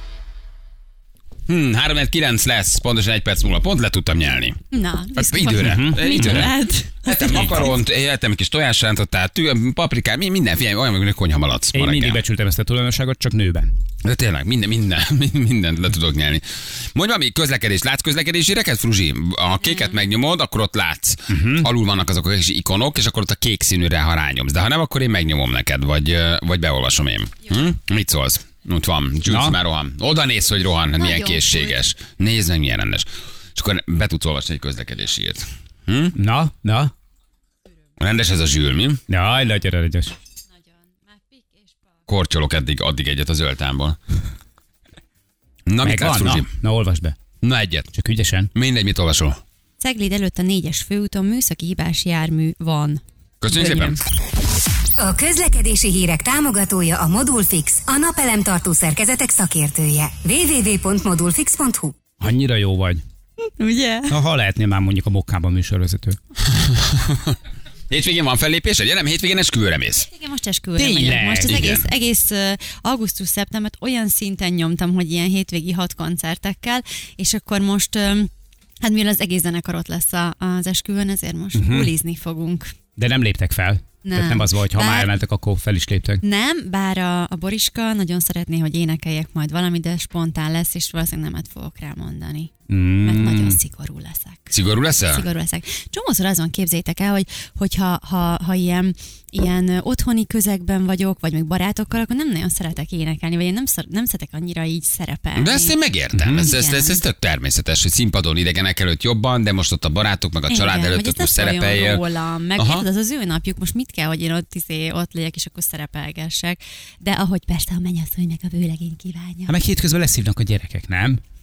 Hm, 3 9 lesz, pontosan egy perc múlva. Pont le tudtam nyelni. Na, Hát időre. Mit Időre. csinált? Ettem makaront, ettem egy kis tojásrántottát, tü- paprikát, mi- mindenféle, olyan, mint konyha malac. Én mindig becsültem ezt a tulajdonságot, csak nőben. De tényleg, minden, minden, mindent le tudok nyelni. Mondj valami közlekedés, látsz közlekedési reket, Fruzsi? Ha a kéket megnyomod, akkor ott látsz. Mhm. Uh-huh. Alul vannak azok a kis ikonok, és akkor ott a kék színűre, ha rányomsz. De ha nem, akkor én megnyomom neked, vagy, vagy beolvasom én. Hm? Mit szólsz? Ott van, Jules Na. már rohan. Oda néz, hogy rohan, Nagyon milyen Nagyon készséges. Nézd meg, milyen rendes. És akkor be tudsz olvasni egy közlekedési írt. Na, na, Rendes ez a zsűl, mi? jaj, nagyon aranyos. Kortyolok eddig, addig egyet az öltámból. Na, mit látsz, Megvan, na, Fruzsi? na, olvasd be. Na, egyet. Csak ügyesen. Mindegy, mit olvasol. Cegléd előtt a négyes főúton műszaki hibás jármű van. Köszönjük szépen! A közlekedési hírek támogatója a Modulfix, a napelem tartó szerkezetek szakértője. www.modulfix.hu Annyira jó vagy. Ugye? Na, ha lehetnél már mondjuk a mokkában műsorvezető. Hétvégén van fellépés, ugye nem hétvégén esküvőre mész. Igen, most esküvőre Tényleg? megyek. Most az Igen. egész, egész ö, augusztus-szeptembert olyan szinten nyomtam, hogy ilyen hétvégi hat koncertekkel, és akkor most, ö, hát mivel az egész zenekar ott lesz a- az esküvőn, ezért most Mhm. uh-huh. bulizni fogunk. De nem léptek fel. Nem. Tehát nem az volt, ha Bár- már elmentek, akkor fel is léptek. Nem, bár a, a Boriska nagyon szeretné, hogy énekeljek majd valamit, de spontán lesz, és valószínűleg nemet fogok rá mondani. Mm. Mert nagyon szigorú leszek. Szigorú leszel? Szigorú leszek. Csomószor azon képzétek el, hogy, hogy ha, ha, ha ilyen, ilyen ö, otthoni közegben vagyok, vagy még barátokkal, akkor nem nagyon szeretek énekelni, vagy én nem, szor, nem szeretek annyira így szerepelni. De ezt én Mhm. megértem, ez, ez, ez, Igen. ez tök természetes, hogy színpadon idegenek előtt jobban, de most ott a barátok meg a család Igen, előtt hogy ott ez most ne szóljon szerepeljél. Rólam, meg Aha. érted, az az ő napjuk, most mit kell, hogy én ott, izé, ott legyek, és akkor szerepelgessek. De ahogy persze a mennyasszony meg a vőlegény kívánja. Hát meg hétközben leszívnak a gyerekek, nem?